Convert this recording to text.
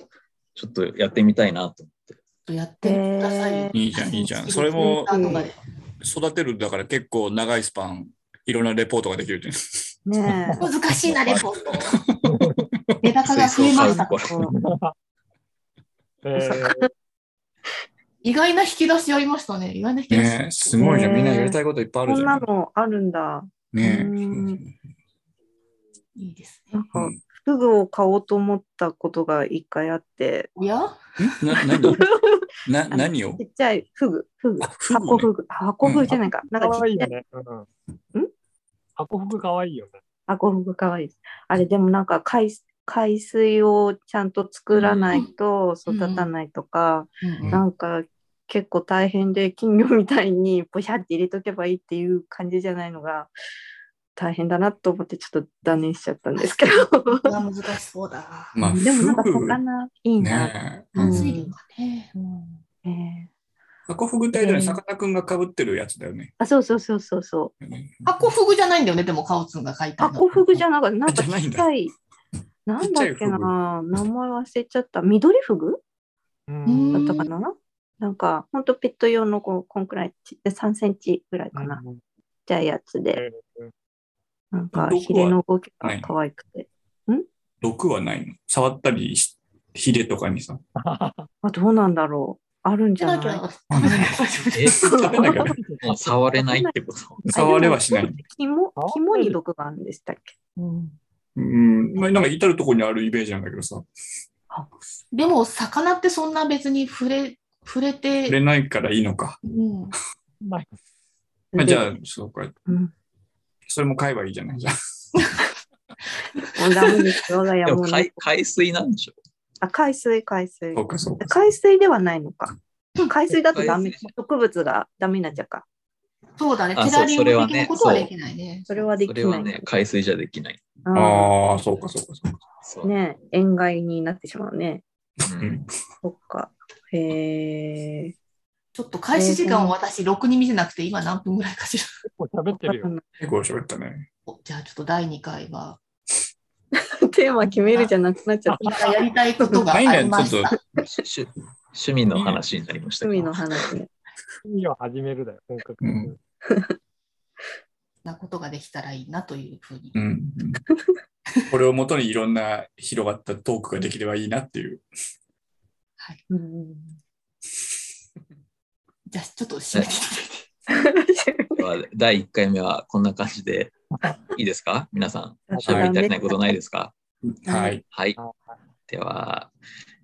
ちょっとやってみたいな と思ってやってください。いいじゃん、いいじゃん。それも育てるだから結構長いスパン、いろんなレポートができるじゃん。ね難しいな、レポート。メダカが増えました。意外な引き出しありましたね。意外な引き出し。ねすごいじゃん。みんなやりたいこといっぱいあるじゃん。こんなのあるんだ。ねいいですね。なんか、フグを買おうと思ったことが一回あって。おやな何な何をちっちゃいフグ、フグ、箱フグ、箱フグじゃないか。なんかちっちゃい。ん箱フグかわいいよね。箱フグかわいいです。あれ、でもなんか海、海水をちゃんと作らないと育たないとか、なんか結構大変で金魚みたいにポシャって入れとけばいいっていう感じじゃないのが大変だなと思ってちょっと断念しちゃったんですけど。難しそうだ。まあ、でもなんか魚いいな。暑いのがね。うん、え箱フグってあれじゃない、さかなクンがかぶってるやつだよね。あ、そうそうそうそうそう。箱フグじゃないんだよね、でも、カオツンが書いてある。箱フグじゃなくて、なんかちっちゃい。なんだっけな名前忘れちゃった。緑フグだったかななんか、ほんとペット用のここんくらい、3センチぐらいかな。 ちっちゃいやつで。なんか、ヒレの動きが可愛くて。ん毒はないの触ったり、ヒレとかにさ。あ、どうなんだろう。あるんじゃない もう触れないってこと触れはしない。肝肝に毒があるんでしたっけうんうん、まあ、なんか至るとこにあるイメージなんだけどさ。でも、魚ってそんな別に触れ、触れて。触れないからいいのか。うん。まあ、じゃあ、そうか。うん、それも買えばいいじゃないじゃもうダメですよ、我が海海水なんでしょあ、海水、海水。そうか、そうか。海水ではないのか。海水だとダメ、植物がダメになっちゃうか。そうだね、テラリウム的なことはできないね。それはできない。それはね、海水じゃできない。ああ、そうか、そうか、そうか。ね塩害になってしまうね。そっか。へえ。ちょっと開始時間を私、ろくに見せなくて、今何分ぐらいかしら。結構喋ってるよ。 結構喋ったね。じゃあ、ちょっと第2回は。テーマ決めるじゃなくなっちゃ った。やりたいことがありました。趣味の話になりました。趣味の話。趣味を始めるだよ、本格的に。なことができたらいいなというふうに。うん、これをもとにいろんな広がったトークができればいいなっていう。はい、うん じゃあちょっと締めてでは第1回目はこんな感じでいいですか皆さん、しゃべり足りないことないですかはい。はい、では、